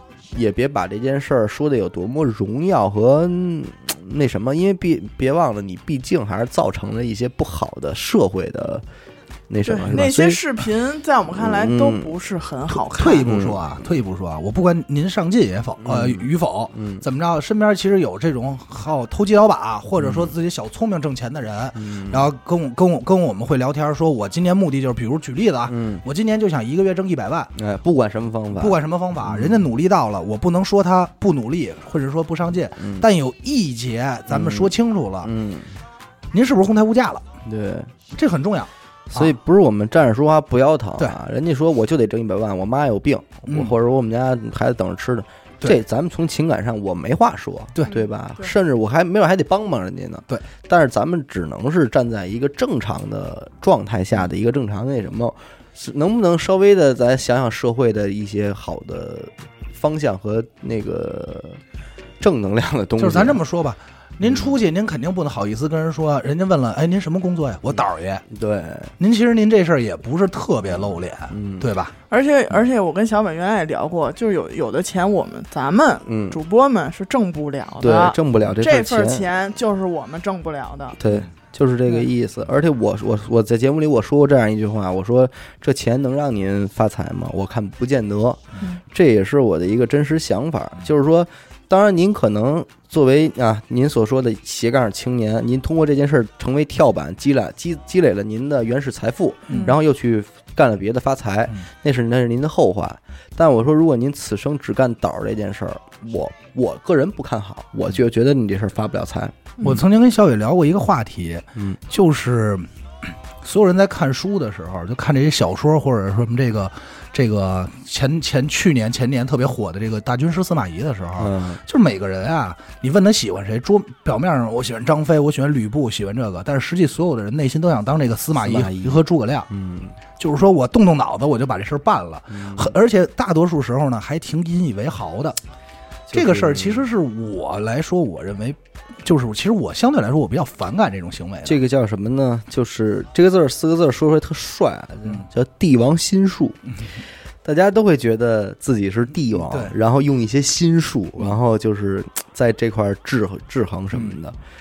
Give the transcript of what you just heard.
也别把这件事儿说的有多么荣耀和嗯那什么，因为毕别忘了，你毕竟还是造成了一些不好的社会的 那什对么，，是吧那所以嗯些视频在我们看来都不是很好看。退一步说啊，退一步说啊，我不管您上进也否，呃，与否，嗯怎么着，身边其实有这种好偷鸡倒把，或者说自己小聪明挣钱的人，嗯然后跟我跟我跟我们会聊天，说我今年目的就是，比如举例子啊，我今年就想一个月挣一百万，哎，不管什么方法，不管什么方嗯法，人家努力到了，我不能说他不努力，或者说不上进，但有一节咱们说清楚了，嗯，您是不是哄抬物价了？对，这很重要。所以不是我们站着说话不腰疼啊对啊，人家说我就得挣一百万，我妈有病，嗯我或者说我们家孩子等着吃呢。对这咱们从情感上我没话说，对对吧？对甚至我还没准还得帮帮人家呢。对，但是咱们只能是站在一个正常的状态下的一个正常那什么，是能不能稍微的咱想想社会的一些好的方向和那个正能量的东西？啊就是咱这么说吧，您出去您肯定不能好意思跟人说，人家问了，哎，您什么工作呀？我导爷。对，您其实您这事儿也不是特别露脸，嗯对吧？而且而且，我跟小本原来也聊过，就是有有的钱我们咱们嗯，主播们是挣不了对的，，挣不了这这份份就是我们挣不了的。对，就是这个意思。而且我我我在节目里我说过这样一句话，我说这钱能让您发财吗？我看不见得嗯，这也是我的一个真实想法，就是说。当然，您可能作为啊，您所说的斜杠青年，您通过这件事儿成为跳板，积累积积累了您的原始财富，嗯然后哎又去干了别的发财嗯，那是那是您的后话。但我说，如果您此生只干导儿这件事儿，我我个人不看好，我就觉得你这事儿发不了财。我嗯曾经跟小伟聊过一个话题，嗯，就是 所有人在看书的时候，就看这些小说或者说什么这个这个前前去年前年特别火的这个大军师司马懿的时候，嗯，就是每个人啊，你问他喜欢谁，桌表面上我喜欢张飞，我喜欢吕布，喜欢这个，但是实际所有的人内心都想当这个司马司马懿懿和诸葛亮。嗯，就是说我动动脑子，我就把这事儿办了。 很而且大多数时候呢，还挺引以为豪的。就是这个事儿其实是我来说，我认为就是其实我相对来说我比较反感这种行为的。这个叫什么呢？就是这个字儿，四个字儿说出来特帅啊，嗯叫帝王心术。大家都会觉得自己是帝王对，然后用一些心术，然后就是在这块儿制衡制衡什么的。